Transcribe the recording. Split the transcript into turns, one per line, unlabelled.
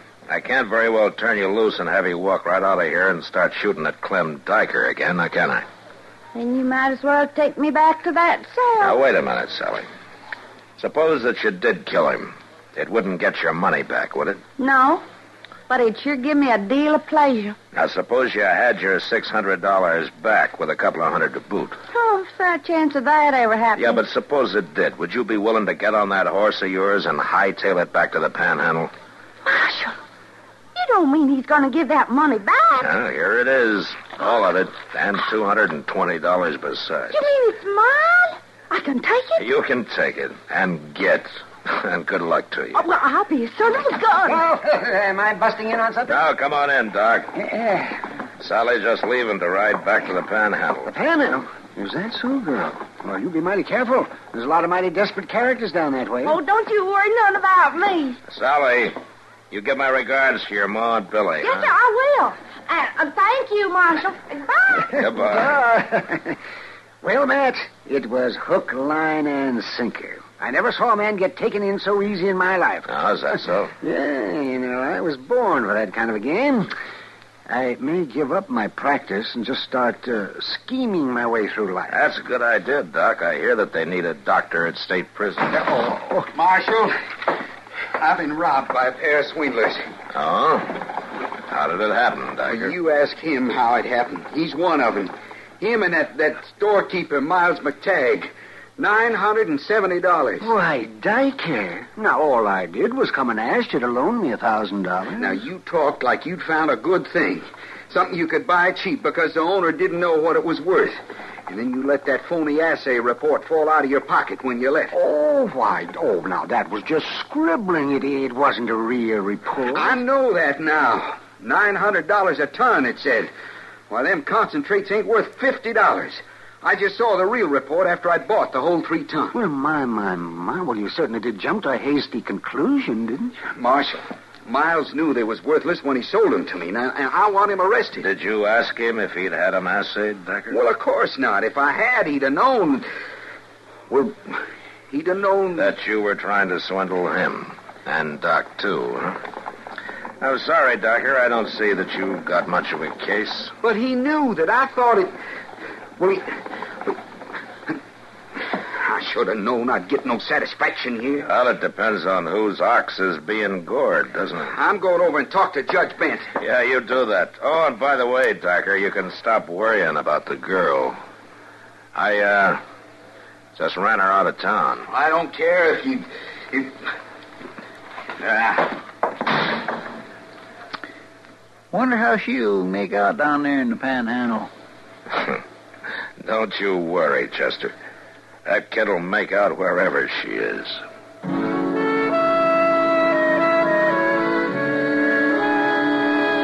I can't very well turn you loose and have you walk right out of here and start shooting at Clem Dyker again, now can I?
Then you might as well take me back to that cell.
Now, wait a minute, Sally. Suppose that you did kill him. It wouldn't get your money back, would it?
No, but it'd sure give me a deal of pleasure.
Now, suppose you had your $600 back with a couple of hundred to boot.
Oh, if there a chance of that ever happening.
Yeah, but suppose it did. Would you be willing to get on that horse of yours and hightail it back to the panhandle?
Marshal, you don't mean he's going to give that money back.
Yeah, here it is. All of it, and $220 besides.
You mean it's mine? I can take it?
You can take it and get. And good luck to you.
Oh, well, I'll be a son of a gun.
Oh, am I busting in on something?
Now, come on in, Doc.
Yeah.
Sally's just leaving to ride back to the panhandle.
The panhandle? Is that so, girl? Well, you be mighty careful. There's a lot of mighty desperate characters down that way.
Oh, don't you worry none about me.
Sally, you give my regards to your ma and Billy.
Yes,
huh?
sir, I will. Uh, uh, thank you, Marshal. Goodbye.
Goodbye.
well, Matt, it was hook, line, and sinker. I never saw a man get taken in so easy in my life.
Now, how's that so?
yeah, you know, I was born for that kind of a game. I may give up my practice and just start uh, scheming my way through life.
That's a good idea, Doc. I hear that they need a doctor at state prison.
Oh, oh. Marshal, I've been robbed by a pair of swindlers.
Oh? How did it happen, Doctor?
You ask him how it happened. He's one of them. Him and that, that storekeeper, Miles McTagg. Nine hundred and seventy dollars.
Why, Diker. Now all I did was come and ask you to loan me a thousand dollars.
Now you talked like you'd found a good thing. Something you could buy cheap because the owner didn't know what it was worth. And then you let that phony assay report fall out of your pocket when you left.
Oh, why? Oh, now that was just scribbling. It, it wasn't a real report.
I know that now. Nine hundred dollars a ton, it said. Why, them concentrates ain't worth fifty dollars. I just saw the real report after I bought the whole three tons.
Well, my, my, my. Well, you certainly did jump to a hasty conclusion, didn't you?
Marshal, Miles knew they was worthless when he sold them to me, now, and I want him arrested.
Did you ask him if he'd had them assayed, Decker?
Well, of course not. If I had, he'd have known. Well, he'd have known.
That you were trying to swindle him. And Doc, too, huh? I'm sorry, Docker. I don't see that you've got much of a case.
But he knew that I thought it. Well, he... I should have known I'd get no satisfaction here.
Well, it depends on whose ox is being gored, doesn't it?
I'm going over and talk to Judge Bent.
Yeah, you do that. Oh, and by the way, Docker, you can stop worrying about the girl. I, uh, just ran her out of town.
I don't care if you. If... Ah.
Wonder how she'll make out down there in the panhandle.
Don't you worry, Chester. That kid'll make out wherever she is.